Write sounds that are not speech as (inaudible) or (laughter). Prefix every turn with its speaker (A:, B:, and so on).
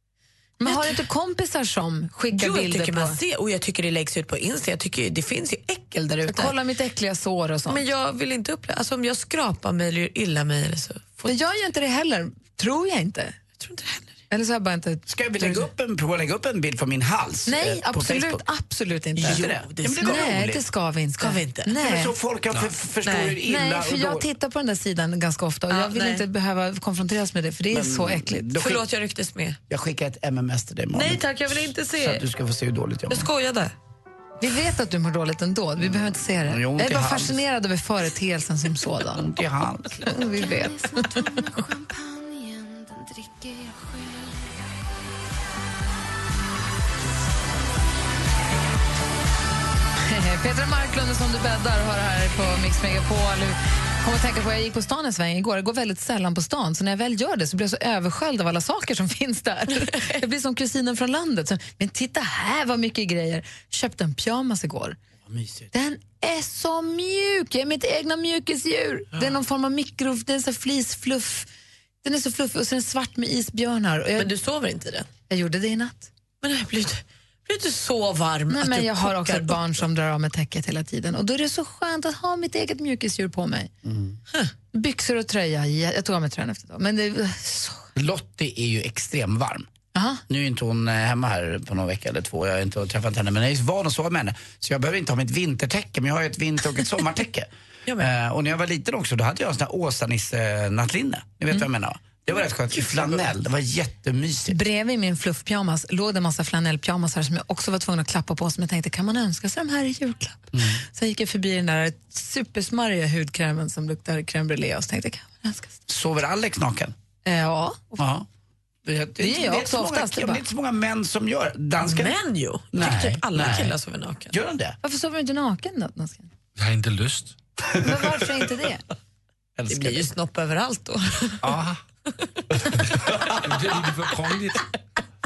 A: Men har du inte kompisar som skickar
B: Jo, jag
A: bilder
B: tycker man
A: på...
B: ser och jag tycker det läggs ut på Insta. Jag tycker ju- det finns ju äckel där ute.
A: Kolla mitt äckliga sår och sånt.
B: Men jag vill inte uppleva... Alltså om jag skrapar mig eller gör illa mig eller så.
A: Men jag gör inte det heller, tror jag inte.
B: Jag tror inte heller
A: Eller så har jag bara inte...
C: Ska vi lägga upp en, prova att lägga upp en bild från min hals?
A: Nej,
C: eh, på
A: absolut,
C: Facebook?
A: absolut inte.
C: Jo, det
A: Ja, men
C: ska vi.
A: Nej, det ska vi inte.
B: Ska vi inte?
C: Nej. Men
A: Nej.
C: så folk har för, förstår hur
A: Nej,
C: illa
A: nej, för
C: och
A: jag
C: dåligt-
A: tittar på den där sidan ganska ofta och
B: Ja,
A: jag vill
B: nej.
A: inte behöva konfronteras med det för det är
C: Men
A: så äckligt.
C: då skick-
B: Förlåt, jag rycktes med.
C: Jag skickar ett MMS till dig imorgon.
B: Nej tack, jag vill inte
C: Så att
B: se.
C: du Mm. ska få se hur dåligt jag
B: Jag
C: mår.
B: skojade.
A: Vi vet att du mår dåligt ändå, vi behöver inte se det.
C: Jo,
A: jag är
C: till
A: bara
C: hals.
A: fascinerad över företeelsen som sådan.
C: Ont i hals.
A: Mm, (laughs) vi vet.
C: (laughs)
A: Petra Marklund som du bäddar hör här på Mix Megapol. Kom att tänka på, jag gick på stan en sväng igår. Jag går väldigt sällan på stan, så när jag väl gör det så blir jag så översköljd av alla saker som (laughs) finns där. Jag blir som kusinen från landet. Så, Men titta här vad mycket grejer. Köpte en pyjamas igår.
C: Mysigt.
A: Den är så mjuk! Jag är mitt egna mjukisdjur. Det är någon form av mikro... Det är en sån här flisfluff. Den är så fluffig och så är den svart med isbjörnar. Och
B: Men
A: jag,
B: du sover inte i den?
A: jag gjorde det i natt.
B: Men jag blir, inte- blir du så varm
A: Nej,
B: att
A: men
B: du
A: jag har också
B: kockar
A: ett barn som drar av mig täcket hela tiden. Och Då är det så skönt att ha mitt eget
C: Mm.
A: mjukisdjur på mig. Byxor och tröja. ja, Jag tog av mig tröjan efter ett tag. Men det är så skönt.
C: Lottie är ju extremvarm.
A: Aha.
C: Nu är inte hon eh, hemma här på någon vecka eller två. Jag har inte träffat henne. Men jag är van att sova med henne. Så jag behöver inte ha mitt vintertäcke. Men jag har ju ett vinter och ett sommartäcke. Eh, och när jag var liten också, då hade jag en sån här Åsa-Nisse-nattlinne. Ni vet vad jag menar va? Det var rätt skönt. I flanell. Det var jättemysigt.
A: Bredvid min fluffpyjamas låg det en massa flanellpyjamasar som jag också var tvungen att klappa på som jag tänkte, kan man önska sig de här i julklapp? Sen gick jag förbi den där supersmarriga hudkrämen som luktar crème brûlée och så tänkte, jag, kan man önska sig?
C: Sover Alex naken?
A: Eh, Ja,
C: Ja. Det, det,
A: gör jag
C: inte
A: också
C: så många
A: oftast, det
C: killar-
A: bara-
C: Det är inte så många män som gör. Danskarna...
B: Män ju.
C: Nej,
B: typ alla
C: nej.
B: killar sover naken.
C: Gör de det?
A: varför sover du inte naken då? Dansken?
D: Jag har inte lust.
A: Men varför inte det?
B: Det blir ju snopp överallt då.
D: Ja. Men det är lite för krångligt.